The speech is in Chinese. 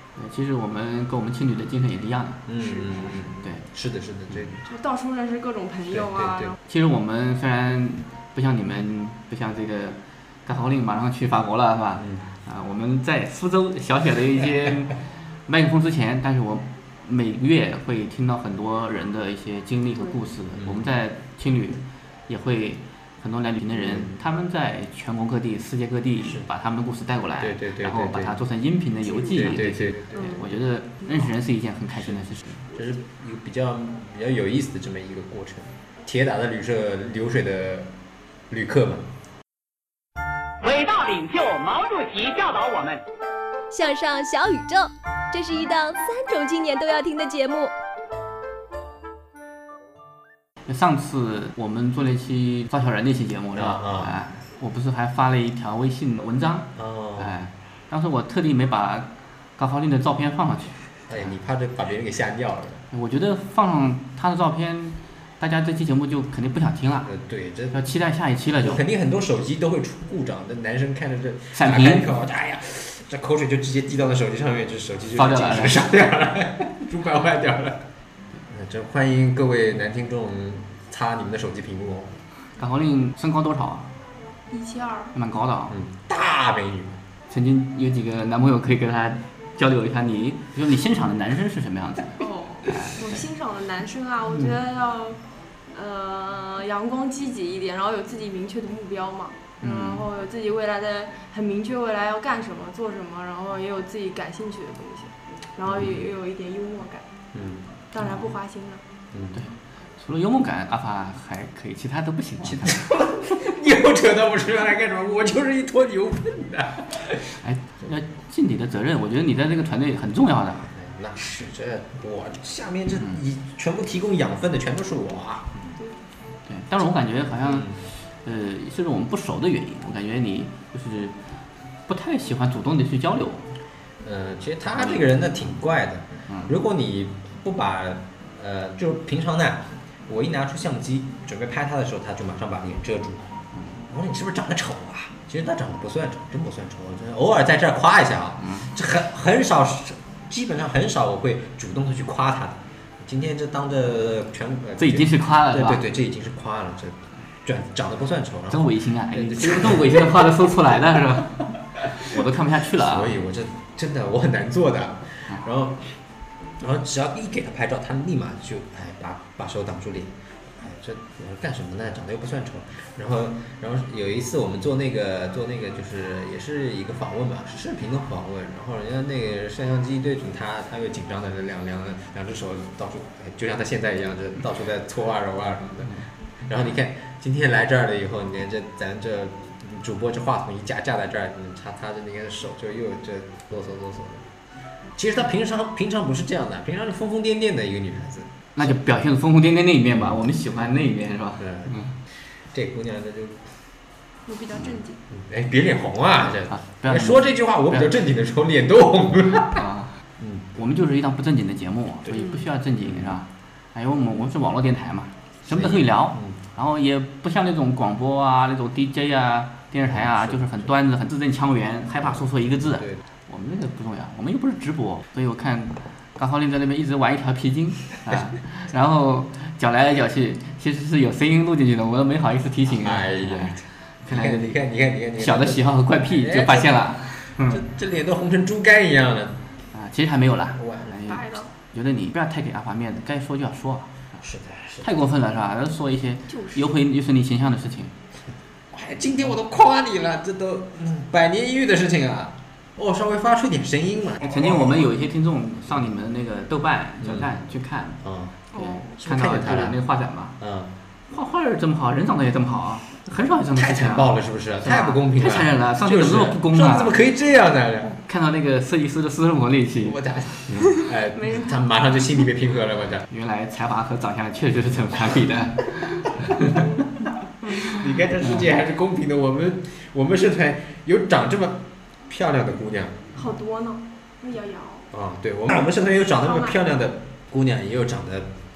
对，呃其实我们跟我们青旅的精神也一样的。嗯嗯嗯，对，是的，是的，这就到处认识各种朋友啊，对对对然后其实我们虽然不像你们，不像这个干号令马上去法国了，是吧？嗯啊，我们在苏州小小的一 些麦克风之前，但是我每个月会嗯听到很多人的一些经历和故事。我们在青旅也会很多来旅行的人，嗯他们在全国各地、世界各地把他们的故事带过来，对对对然后对把对它做成音频的游记，对对对，对我觉得认识人是一件很开心的事情。这是有比较比较有意思的这么一个过程。铁打的旅社流水的旅客们，伟大领袖毛主席教导我们，向上小宇宙，这是一档三种青年都要听的节目。那上次我们做了一期赵小然那期节目，是吧？啊啊哎，我不是还发了一条微信文章，哦，哎，当时我特地没把高发令的照片放上去，哎呀，你怕这把别人给吓尿了？我觉得放上他的照片，大家这期节目就肯定不想听了，呃，对，这要期待下一期 了就。肯定很多手机都会出故障，那男生看着这闪打屏开一口，哎呀，这口水就直接滴到了手机上面，这手机就 烧掉了了，烧掉了，主板坏掉了。 那这欢迎各位男听众擦你们的手机屏幕哦，高发令身高多少啊？一七二，还蛮高的啊。嗯，大美女，曾经有几个男朋友可以跟他交流一下你，就是你欣赏的男生是什么 样子的？哦，我欣赏的男生啊，我觉得要，呃，阳光积极一点，然后有自己明确的目标嘛，嗯然后有自己未来的很明确未来要干什么做什么，然后也有自己感兴趣的东西，然后也也有一点幽默感，嗯当然不花心啊了。嗯，除了幽默感，阿法还可以，其他都不行。啊其他，你又扯到我身上来干什么？我就是一坨牛粪的。哎，要尽你的责任，我觉得你在这个团队很重要的。哎那是这我下面这你全部提供养分的全都是我啊。对，但是我感觉好像，嗯呃，就是我们不熟的原因，我感觉你就是不太喜欢主动的去交流。嗯，其实他这个人呢挺怪的嗯，如果你不把呃，就平常呢，我一拿出相机准备拍他的时候，他就马上把脸遮住。嗯我说你是不是长得丑啊？其实他长得不算丑，真不算丑，我真偶尔在这儿夸一下啊，嗯这很很少是，基本上很少我会主动的去夸他的。今天这当着全，呃这已经是夸了对是吧对对，这已经是夸了，这这长得不算丑，然真后违心啊！对你对这么多违心的话都说出来了是吧？ 我都看不下去了啊所！以我这真的我很难做的。然后，然后只要一给他拍照，他立马就哎把把手挡住脸，哎这我说干什么呢？长得又不算丑。然后，然后有一次我们做那个做那个就是也是一个访问嘛，是视频的访问。然后人家那个摄像机对准他，他又紧张的两两两只手到处，哎就像他现在一样，就到处在搓啊揉啊什么的。嗯然后你看今天来这儿了以后，你看这咱这主播这话筒一架架在这儿，你他他这那个手就又这啰嗦啰嗦的。其实她平常平常不是这样的，平常是疯疯癫癫的一个女孩子。那就表现疯疯癫癫那一面吧，我们喜欢那一面是吧？对嗯，这姑娘这就我比较正经，哎别脸红啊！啊不这、要哎说这句话，我比较正经的时候脸都红了。啊，嗯，我们就是一档不正经的节目，所以不需要正经是吧？哎，我们我们是网络电台嘛，什么都可以聊，嗯然后也不像那种广播啊、那种 DJ 啊、电视台啊，就是很端着、很字正腔圆，害怕说错一个字。对，我们那个不重要，我们又不是直播，所以我看高浩林在那边一直玩一条皮筋啊， 然后搅来搅去，其实是有声音录进去的，我都没好意思提醒啊。哎呀看你来 看你看你看你看你看，小的喜好和怪癖就发现了。嗯这这脸都红成猪肝一样了。啊，其实还没有啦。哎我大一了，觉得你不要太给阿华面子，该说就要说，是的，是的。太过分了是吧？要说一些就是有毁有损你形象的事情。哎，今天我都夸你了，这都、嗯百年一遇的事情啊。哦，稍微发出点声音嘛。曾经我们有一些听众上你们那个豆瓣小站去看，嗯对哦看是到不是看见他他了的那个画展嘛，嗯，画画儿这么好，人长得也这么好啊，很少有这么太事情残啊。暴了，是不是？太不公平了，太残忍了上帝就怎是么这么不公啊上帝怎么可以这样呢？看到那个设计师的私生活那一期， 我的， 哎没人，他马上就心里被平衡了，我的。原来才华和长相确实是成反比的。 你看这世界还是公平的，我们我们社团有长这么漂亮的姑娘好多呢。魏瑶瑶啊，对我们我们社团有长得那么好吧漂亮的姑娘，也有长得